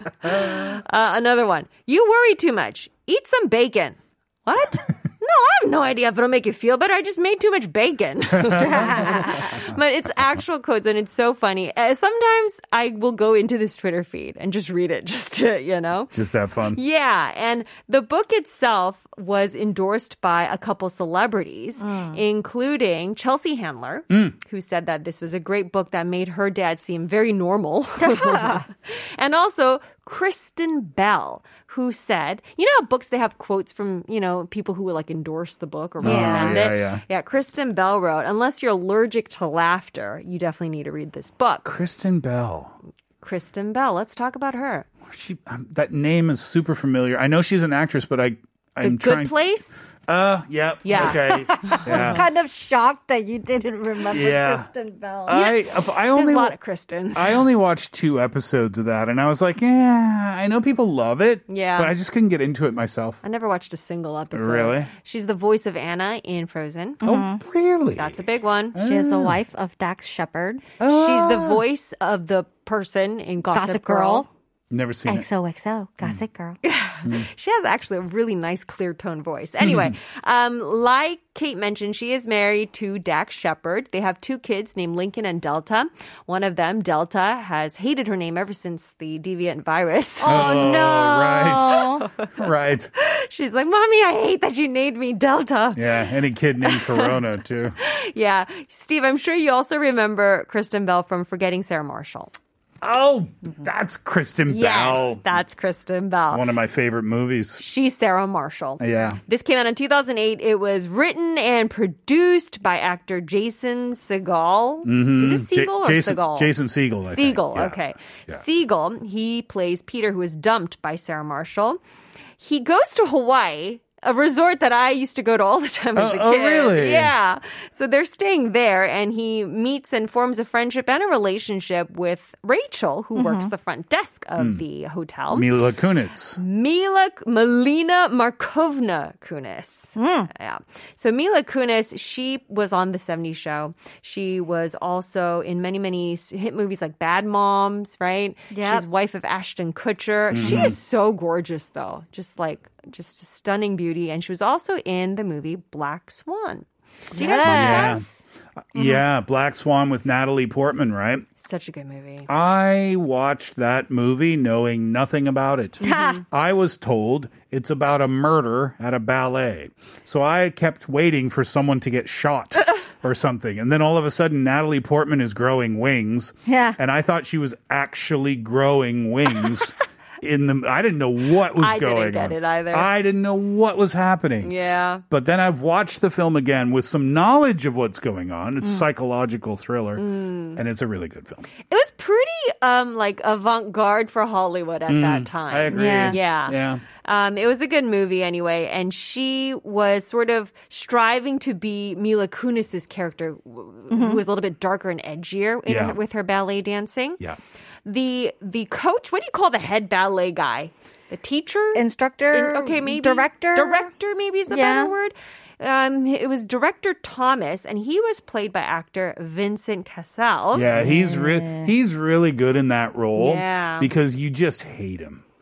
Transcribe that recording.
another one. You worry too much. Eat some bacon. What? No, I have no idea if it'll make you feel better. I just made too much bacon. but it's actual quotes and it's so funny. Uh, sometimes I will go into this Twitter feed and just read it just to, you know. Just have fun. Yeah, and the book itself was endorsed by a couple celebrities, Hmm. including Chelsea Handler, who said that this was a great book that made her dad seem very normal. and also Kristen Bell, who said, you know, how books they have quotes from you know people who like endorse the book or Oh, recommend yeah, it. yeah. Kristen Bell wrote, unless you're allergic to laughter, you definitely need to read this book. Kristen Bell. Kristen Bell. Let's talk about her. She um, that name is super familiar. I know she's an actress, but I the I'm Good trying. Place. Uh, yep. Yeah. Okay. I was Yeah. kind of shocked that you didn't remember Yeah. Kristen Bell. I if I only There's a wa- lot of Kristens. I only watched two episodes of that, and I was like, yeah, I know people love it. Yeah. Uh-huh. But I just couldn't get into it myself. I never watched a single episode. Really? She's the voice of Anna in Frozen. Oh, really? That's a big one. She is the wife of Dax Shepard. She's Ah. the voice of the person in Gossip, Gossip Girl. Never seen it. XOXO, Gossip Girl. She has actually a really nice, clear tone voice. Hmm. Anyway, um, like Kate mentioned, she is married to Dax Shepard. They have two kids named Lincoln and Delta. One of them, Delta, has hated her name ever since the deviant virus. Oh, no! Right, right. She's like, "Mommy, I hate that you named me Delta." Yeah, any kid named Corona too. Yeah, Steve, I'm sure you also remember Kristen Bell from Forgetting Sarah Marshall. Oh, that's Kristen Bell. Yes, that's Kristen Bell. One of my favorite movies. She's Sarah Marshall. Yeah. This came out in 2008. It was written and produced by actor Jason Segal. Is it Mm-hmm. Ja- Segal or Jason Segal? Jason Siegel. I think. Siegel, Yeah. okay. Yeah. Siegel, he plays Peter, who is dumped by Sarah Marshall. He goes to Hawaii, a resort that I used to go to all the time as Oh, a kid. oh, really? Yeah. So they're staying there, and he meets and forms a friendship and a relationship with Rachel, who works Mm-hmm. the front desk of Mm. the hotel. Mila Kunitz. Mila Melina Markovna Kunis. Yeah. So Mila Kunis, she was on the 70s show. She was also in many, many s- hit movies like Bad Moms, right? Yep. She's wife of Ashton Kutcher. She is so gorgeous though. Just like just a stunning beauty. And she was also in the movie Black Swan. Do you guys watch that? Mm-hmm. Yeah, Black Swan with Natalie Portman, right? Such a good movie. I watched that movie knowing nothing about it. I was told it's about a murder at a ballet. So I kept waiting for someone to get shot or something. And then all of a sudden, Natalie Portman is growing wings. Yeah. And I thought she was actually growing wings. In the, I didn't know what was I didn't going get on. it either. I didn't know what was happening. Yeah. But then I've watched the film again with some knowledge of what's going on. Mm. It's psychological thriller, and it's a really good film. It was pretty um like avant-garde for Hollywood at that time. Mm, I agree. Yeah. Yeah. Yeah. Um, it was a good movie anyway, and she was sort of striving to be Mila Kunis's character, w who Mm-hmm. was a little bit darker and edgier in Yeah. her, with her ballet dancing. Yeah. The the coach, what do you call the head ballet guy? The teacher, Instructor? In- okay, maybe Director? Director, maybe is the Yeah. better word. Um, it was director Thomas, and he was played by actor Vincent Cassell. Yeah, he's re- he's really good in that Oh, role Yeah. because you just hate him.